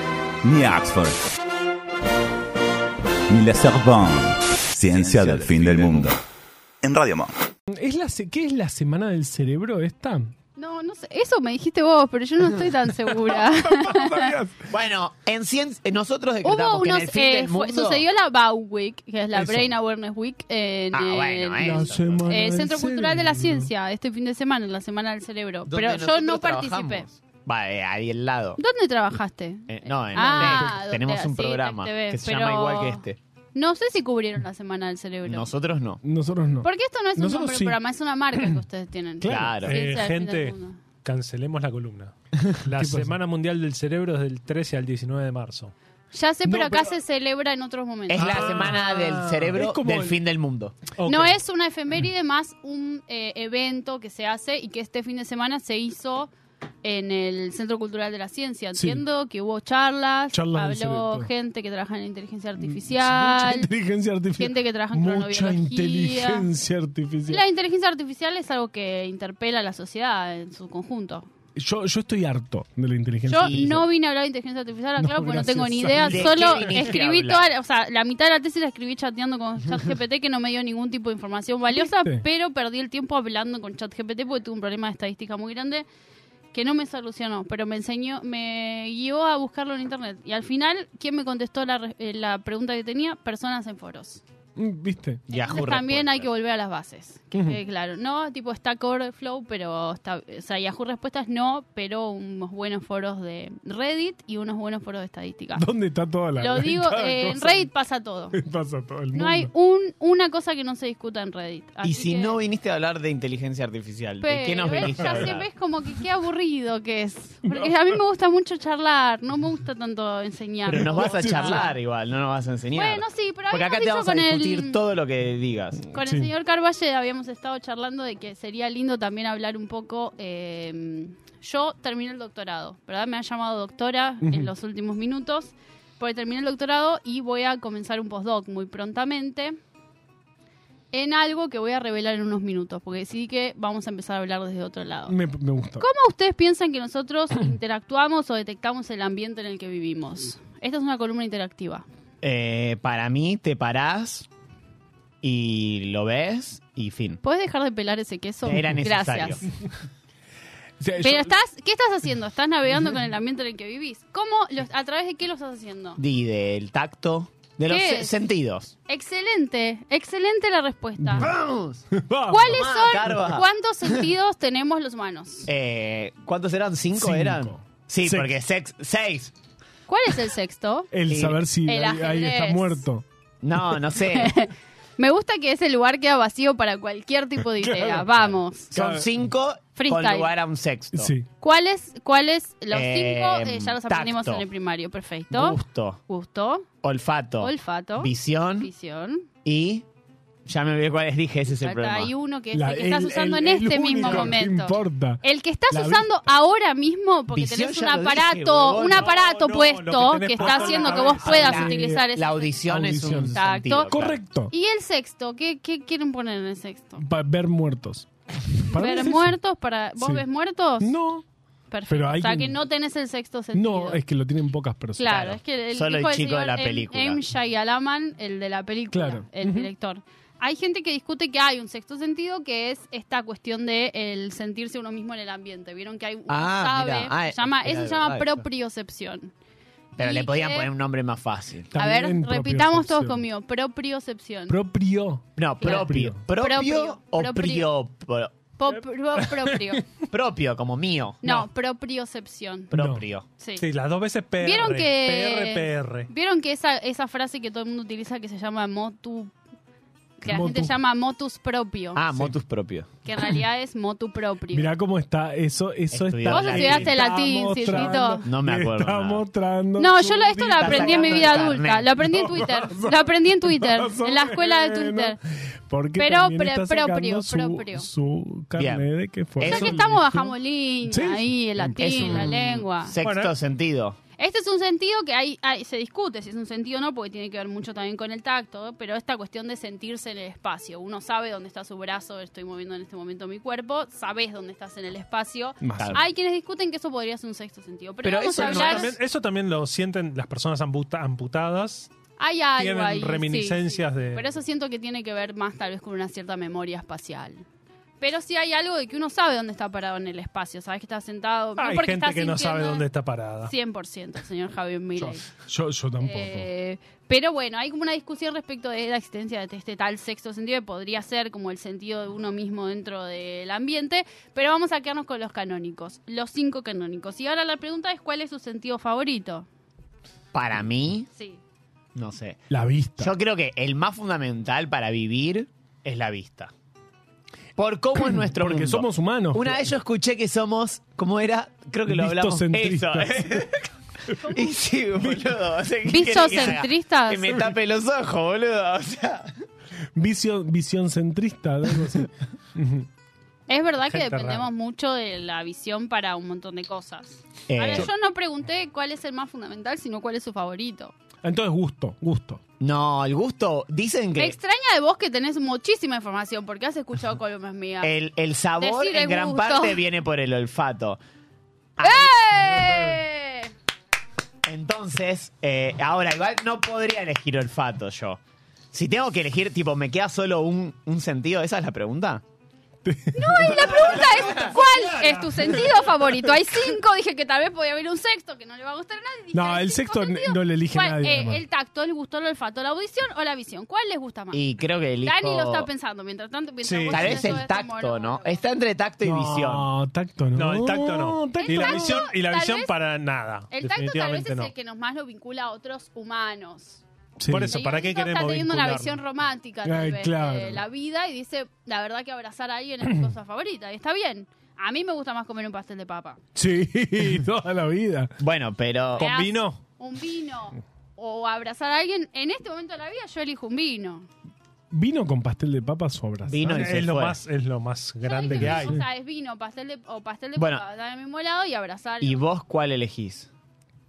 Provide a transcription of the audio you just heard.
ni Oxford, ni la Sorbonne. Ciencia del fin del mundo. En Radio Monk. ¿Es la, se- ¿Qué es la semana del cerebro esta? No, no sé. Eso me dijiste vos, pero yo no estoy tan segura. Bueno, en cien- eh, nosotros decretamos Hubo que en unos. el fin eh, del fue- mundo... sucedió la BAU Week, que es la Eso. Brain Awareness Week, en Ah, bueno, el eh. La semana eh, del Centro Cultural de la cerebro. Ciencia, este fin de semana, en la Semana del Cerebro. donde Pero yo nosotros no trabajamos. participé. Vale, ahí al lado. ¿Dónde trabajaste? Eh, no, en Ah, Tec. donde- tenemos un sí, programa Tec TV, que se pero llama igual que este. No sé si cubrieron la Semana del Cerebro. Nosotros no. Nosotros no. Porque esto no es un Nosotros nombre sí. programa, es una marca que ustedes tienen. Claro. Sí, Eh, es el fin del gente, mundo. cancelemos la columna. La ¿Qué pasa? Semana Mundial del Cerebro es del 13 al 19 de marzo. Ya sé, No, pero acá pero- se celebra en otros momentos. Es la Ah, semana del es cerebro como del el- fin del mundo. Ok. No es una efeméride más un eh, evento que se hace y que este fin de semana se hizo en el Centro Cultural de la Ciencia. Sí. Entiendo que hubo charlas, Charlas del habló cerebro. gente que trabaja en inteligencia Mm, Mucha artificial, inteligencia artificial. gente que trabaja en Mucha cronobiología. inteligencia artificial. La inteligencia artificial es algo que interpela a la sociedad en su conjunto. Yo, yo estoy harto de la inteligencia Yo artificial. no vine a hablar de inteligencia artificial, No, aclaro, porque no gracias, tengo ni Sara. idea. ¿De qué Solo viniste a escribí hablar? toda, la- o sea, la mitad de la tesis la escribí chateando con ChatGPT, que no me dio ningún tipo de información valiosa, ¿Viste? pero perdí el tiempo hablando con ChatGPT porque tuve un problema de estadística muy grande que no me solucionó, pero me enseñó, me guió a buscarlo en internet. Y al final, ¿quién me contestó la, re- eh, la pregunta que tenía? Personas en foros. Mm, ¿Viste? Yahoo Entonces, también Respuestas. hay que volver a las bases. Que quede claro, no tipo Stack Overflow, pero está, o sea, Yahoo Respuestas no, pero unos buenos foros de Reddit y unos buenos foros de estadística. ¿Dónde está toda la Lo digo, cada eh, en cosa? Reddit pasa todo. Pasa todo el mundo. No hay un, una cosa que no se discuta en Reddit. Y Así si que- no viniste a hablar de inteligencia artificial, ¿de qué nos Pero, viniste ¿ves? a Ya se hablar? ves como que qué aburrido que es. Porque a mí me gusta mucho charlar, no me gusta tanto enseñar. Pero nos vas a Sí, charlar igual, no nos vas a enseñar. Bueno, sí, pero Porque habíamos acá te dicho vamos a con el- discutir todo lo que digas. Con el Sí. señor Carvalle habíamos estado charlando de que sería lindo también hablar un poco. eh, yo terminé el doctorado, ¿verdad? Me ha llamado doctora en los últimos minutos, porque terminé el doctorado y voy a comenzar un postdoc muy prontamente en algo que voy a revelar en unos minutos, porque decidí que vamos a empezar a hablar desde otro lado. Me, me gustó. ¿Cómo ustedes piensan que nosotros interactuamos o detectamos el ambiente en el que vivimos? Esta es una columna interactiva. Eh, para mí, te parás y lo ves y fin. ¿Puedes dejar de pelar ese queso? Era necesario. Gracias. O sea, yo- Pero estás, ¿qué estás haciendo? Estás navegando con el ambiente en el que vivís. ¿Cómo los- a través de qué lo estás haciendo? Y del tacto, de los ¿Qué se- es? sentidos. Excelente, excelente la respuesta. ¡Vamos! Vamos. ¿Cuáles Tomá, son Carva. cuántos sentidos tenemos los humanos? Eh, ¿Cuántos eran? ¿Cinco, Cinco. eran? Sí, Seis. porque sex, seis. ¿Cuál es el sexto? El Sí. saber si El ahí, ahí ajedrez. está muerto. No, no sé. Me gusta que ese lugar queda vacío para cualquier tipo de idea. Vamos. Son cinco Freestyle. con lugar a un sexto. Sí. ¿Cuáles? ¿Cuáles? Los Eh, cinco eh, ya los aprendimos tacto. en el primario. Perfecto. Gusto, Gusto, olfato, olfato, visión visión. y... Ya me olvidé cuáles dije, ese es el Falta problema. hay uno que es La- el que estás el- usando el- en el este mismo único que momento. importa. El que estás La usando ahora mismo, porque Visión tenés un ya lo dije, aparato, huevón. un No, aparato no, lo puesto que que, tenés está puesto en haciendo la que vos cabeza. puedas La- utilizar ese. La audición es un Audición. sentido, claro. Correcto. Y el sexto, ¿qué, qué quieren poner en el sexto? Para ver muertos. Para mí ¿Ver es eso. muertos? Para... ¿Vos Sí. ves muertos? No, Perfecto. pero hay o sea, un- que no tenés el sexto sentido. no, es que lo tienen pocas personas. Claro, es que el Solo el hijo del chico de señor la M- película. M. Shyamalan, el de la película, Claro. el director. Hay gente que discute que hay un sexto sentido que es esta cuestión de el sentirse uno mismo en el ambiente. Vieron que hay un Ah, sabe, mirá. Ah, se llama, era eso se de llama verdad eso. propriocepción. Pero Y le podían que- poner un nombre más fácil. A ver, También repitamos todos propiocepción. conmigo, propriocepción. Proprio. No, Claro. propio. Propio. Propio o Propio. prio- pro- Po- pro- proprio. Propio, como mío. No, propriocepción. Propio. Sí. Sí, las dos veces PR. Vieron que- PR, PR. Vieron que esa, esa frase que todo el mundo utiliza que se llama motu que la gente Motu. llama motus propio, Ah, motus propio. que en realidad es motu propio. Mirá cómo está eso. Eso Estudió está. Vos estudiaste latín, Está Circito. mostrando- No me acuerdo Está nada. mostrando. No, su yo lo- esto lo vida. aprendí en mi sacando vida el adulta. carnet. Lo aprendí en Twitter. Lo aprendí en Twitter. Más o En la escuela de menos. Twitter. Ah, Porque Pero también pre- está sacando proprio, su, propio. Su carnet Bien. de que fue. Ya Eso que le estamos dijo. bajamos línea Sí. ahí, el Es latín, un la lengua. Sexto Bueno. sentido. Este es un sentido que hay, hay- se discute si es un sentido o no, porque tiene que ver mucho también con el tacto, pero esta cuestión de sentirse en el espacio. Uno sabe dónde está su brazo, estoy moviendo en este momento mi cuerpo, sabes dónde estás en el espacio. Claro. Hay quienes discuten que eso podría ser un sexto sentido, pero, Pero vamos eso a no hablar... también- eso también lo sienten las personas amputa- amputadas. Hay algo tienen ahí, sí, reminiscencias sí. de- Pero eso siento que tiene que ver más tal vez con una cierta memoria espacial. Pero sí hay algo de que uno sabe dónde está parado en el espacio, sabes que está sentado. no Hay porque gente está que no sabe sintiendo- dónde está parada. 100%, señor Javier Milei. Yo, yo tampoco. Eh, pero bueno, hay como una discusión respecto de la existencia de este tal sexto sentido, que podría ser como el sentido de uno mismo dentro del ambiente, pero vamos a quedarnos con los canónicos, los cinco canónicos. Y ahora la pregunta es, ¿cuál es su sentido favorito? Para mí, Sí. no sé. La vista. Yo creo que el más fundamental para vivir es la vista. Por cómo es nuestro Porque mundo. somos humanos. Una vez yo escuché que somos, ¿cómo era? Creo que lo hablamos. Eso. ¿eh? Vistocentristas. y sí, boludo. O sea, ¿qué querés que haga? ¿Vistocentristas? Que me tape los ojos, boludo. O sea, Visión, visión centrista, ¿no? algo así. Es verdad que Gente dependemos rara. mucho de la visión para un montón de cosas. Eh, Ahora, yo no pregunté cuál es el más fundamental, sino cuál es su favorito. Entonces, gusto, gusto. no, el gusto, dicen Me que extraña de vos que tenés muchísima información, porque has escuchado columnas mías. el, el sabor Decir el en gran gusto. parte viene por el olfato. ¡Eh! Entonces, eh, ahora igual no podría elegir olfato yo. Si tengo que elegir, tipo, ¿me queda solo un, un sentido? ¿Esa es la pregunta? La pregunta es, ¿cuál es tu sentido favorito? Hay cinco, dije que tal vez podía haber un sexto, que no le va a gustar a nadie. dije, No, hay el cinco sexto sentidos. no lo elige ¿Cuál, nadie. eh, nomás. ¿El tacto, el gusto, el olfato, la audición o la visión? ¿Cuál les gusta más? Y creo que elijo... Dani lo está pensando, mientras tanto, mientras Sí. vos Tal haces vez todo el este tacto, monólogo. ¿no? Está entre tacto y visión. No, tacto no. No, el tacto no. tacto y la tacto, visión, y la tal visión vez- para nada. El tacto tal vez definitivamente es no. el que nos más lo vincula a otros humanos. Sí. Por eso, Y ¿para qué uno Está queremos teniendo una vincularnos? visión romántica tal Ay, vez, claro. de la vida y dice, la verdad que abrazar a alguien es mi cosa favorita. Y está bien. A mí me gusta más comer un pastel de papa. Sí, toda la vida. Bueno, pero... Me ¿Con hace vino? Un vino. O abrazar a alguien. En este momento de la vida yo elijo un vino. Vino con pastel de papas o abrazado. Vino y se es, lo fue. más, es lo más grande Yo dije que una hay. cosa es vino pastel de, o pastel de Bueno. papa. Dame el mismo lado y abrazar. ¿Y vos cuál elegís?